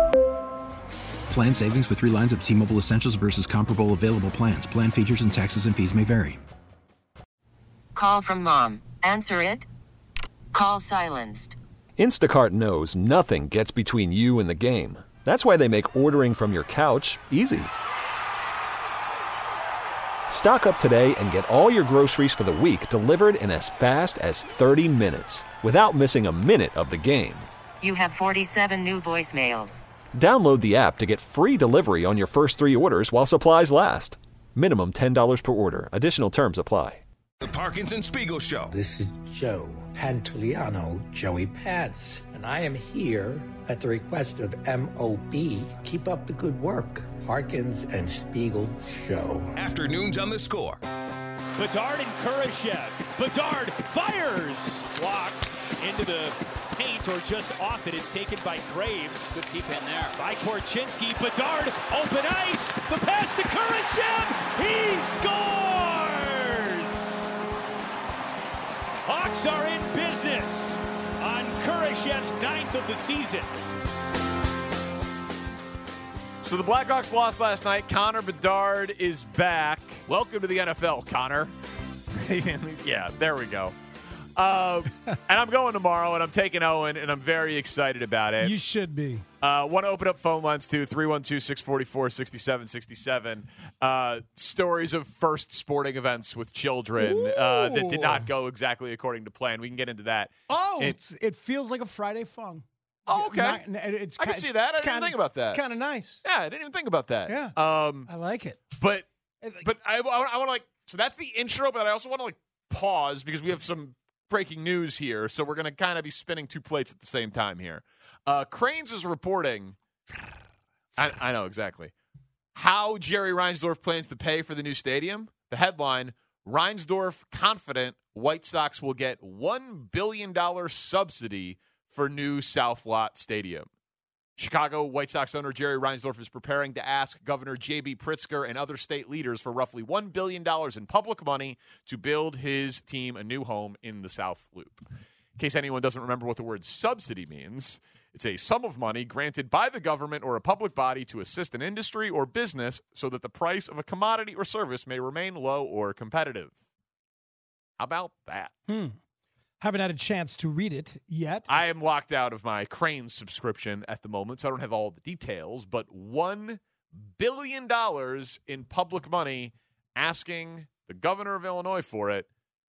Plan savings with three lines of T Mobile Essentials versus comparable available plans. Plan features and taxes and fees may vary. Call from mom. Answer it. Call silenced. Instacart knows nothing gets between you and the game. That's why they make ordering from your couch easy. Stock up today and get all your groceries for the week delivered in as fast as 30 minutes without missing a minute of the game. You have 47 new voicemails. Download the app to get free delivery on your first three orders while supplies last. Minimum $10 per order. Additional terms apply. The Parkinson Spiegel Show. This is Joe Pantoliano, Joey Pats, and I am here at the request of MOB. Keep up the good work. Parkins and Spiegel Show. Afternoons on the score. Bedard and Kurashev. Bedard fires. Blocked into the paint or just off it. It's taken by Graves. Good deep in there. By Korchinski. Bedard, open ice. The pass to Kurashev. He scores. Hawks are in business on Kurashev's ninth of the season. So the Blackhawks lost last night. Connor Bedard is back. Welcome to the NFL, Connor. yeah, there we go. Uh, and I'm going tomorrow, and I'm taking Owen, and I'm very excited about it. You should be. Uh, Want to open up phone lines to 312 644 6767. Uh, Stories of first sporting events with children uh, that did not go exactly according to plan. We can get into that. Oh, It's- it's, it feels like a Friday fun. Oh, okay. Not- n- it's I can ki- see that. I it's didn't kinda- think about that. It's kind of nice. yeah, I didn't even think about that. Yeah. Um, I like it. but It- like- but I, I, want to like so that's the intro, but I also want to like pause because we have some breaking news here. So we're gonna kind of be spinning two plates at the same time here. Uh, Cranes is reporting. I, I know exactly how Jerry Reinsdorf plans to pay for the new stadium. The headline: Reinsdorf confident White Sox will get one billion dollar subsidy for new South Lot Stadium. Chicago White Sox owner Jerry Reinsdorf is preparing to ask Governor J.B. Pritzker and other state leaders for roughly $1 billion in public money to build his team a new home in the South Loop. In case anyone doesn't remember what the word subsidy means, it's a sum of money granted by the government or a public body to assist an industry or business so that the price of a commodity or service may remain low or competitive. How about that? Haven't had a chance to read it yet. I am locked out of my Crane subscription at the moment, so I don't have all the details, but $1 billion in public money asking the governor of Illinois for it.